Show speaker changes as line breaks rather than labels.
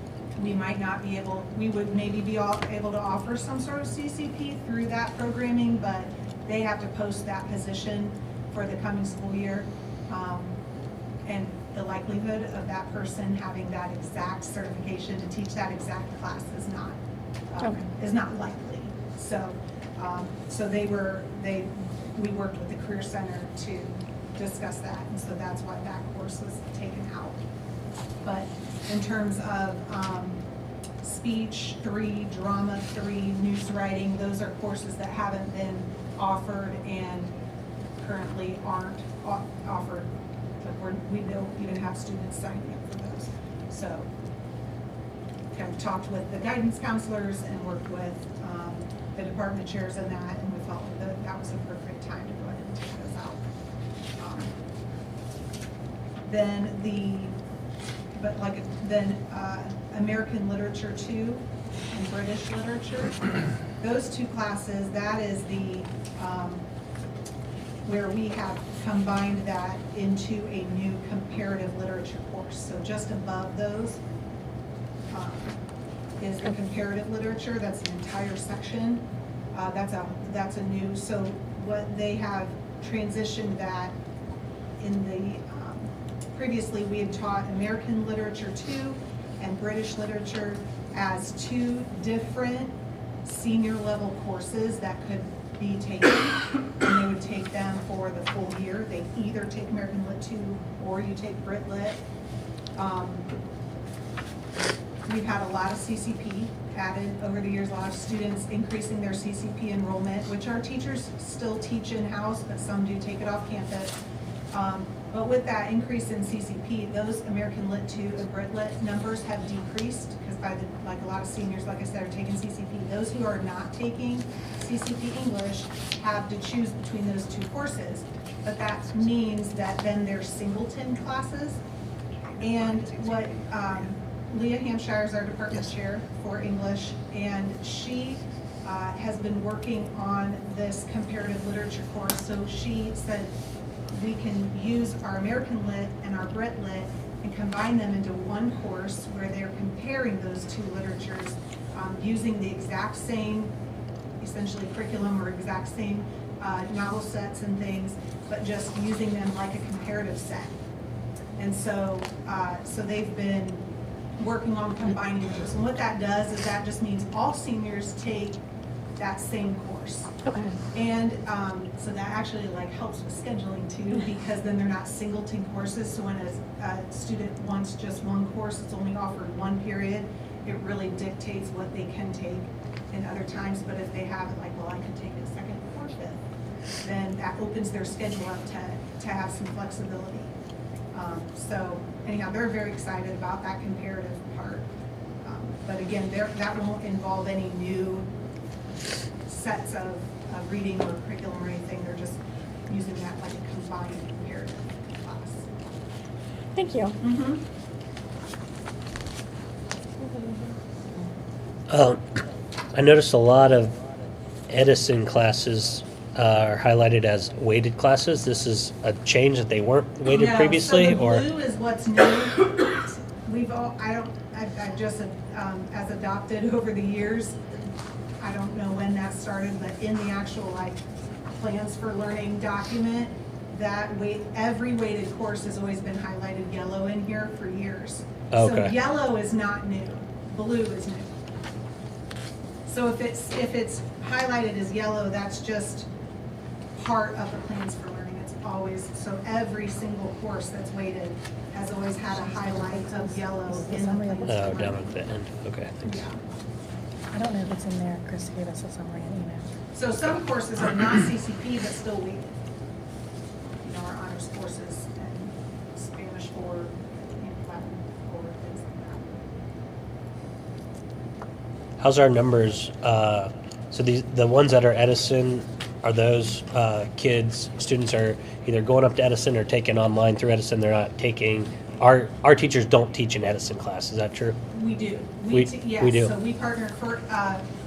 we might not be able, we would maybe be all, able to offer some sort of CCP through that programming, but they have to post that position for the coming school year. Um, and the likelihood of that person having that exact certification to teach that exact class is not, um,
Okay.
is not likely. So, um, so they were, they, we worked with the Career Center to discuss that, and so that's why that course was taken out. But in terms of, um, speech three, drama three, news writing, those are courses that haven't been offered and currently aren't o- offered. Like, we're, we don't even have students signing up for those. So, kind of talked with the guidance counselors and worked with, um, the department chairs and that, and we felt that that was appropriate time to go ahead and take those out. Um, Then the but like, then uh, American literature two and British literature, those two classes, that is the, um, where we have combined that into a new comparative literature course. So just above those um, is the comparative literature, that's an entire section. Uh, That's a, that's a new, so what they have transitioned that in the, um, previously, we had taught American Literature Two and British Literature as two different senior-level courses that could be taken. And they would take them for the full year. They either take American Lit Two or you take Brit Lit. Um, We've had a lot of CCP added over the years, a lot of students increasing their CCP enrollment, which our teachers still teach in-house, but some do take it off campus. Um, But with that increase in CCP, those American Lit 2 and Brit Lit numbers have decreased because by the, like a lot of seniors, like I said, are taking CCP. Those who are not taking CCP English have to choose between those two courses. But that means that then their singleton classes and what, um, Leah Hampshire is our department chair for English, and she, uh, has been working on this comparative literature course. So she said, we can use our American Lit and our Brit Lit and combine them into one course where they're comparing those two literatures, um, using the exact same essentially curriculum or exact same uh, novel sets and things, but just using them like a comparative set. And so, uh, so they've been working on combining those. And what that does is that just means all seniors take that same course.
Okay.
And um, so that actually like helps with scheduling too, because then they're not singleton courses. So when a, a student wants just one course, it's only offered one period. It really dictates what they can take in other times. But if they have it like, well, I can take a second or fifth, then that opens their schedule up to, to have some flexibility. Um, So anyhow, they're very excited about that comparative part. Um, But again, there, that won't involve any new sets of, of reading or curriculum or anything, they're just using that like a combined comparative class.
Thank you.
Um, I noticed a lot of Edison classes uh, are highlighted as weighted classes. This is a change that they weren't weighted
No,
previously,
so the
or
blue is what's new. We've all, I don't, I've, I've just, um, as adopted over the years, I don't know when that started, but in the actual like plans for learning document, that weight, every weighted course has always been highlighted yellow in here for years. So
Okay.
yellow is not new, blue is new. So if it's, if it's highlighted as yellow, that's just part of the plans for learning. It's always, so every single course that's weighted has always had a highlight of yellow in the plans
oh,
for
down
learning.
at the end. Okay, thanks.
Yeah.
I don't know if it's in there. Chris gave us a summary and email.
So some courses are not CCP but still weighted. You know, our honors courses and Spanish or, you know, Latin or things like
How's our numbers? Uh, so these the ones that are Edison are those uh, kids students are either going up to Edison or taking online through Edison. They're not taking our our teachers don't teach an Edison class. Is that true?
that. We do.
We-
t-
we
yes,
do.
So we partner for, uh,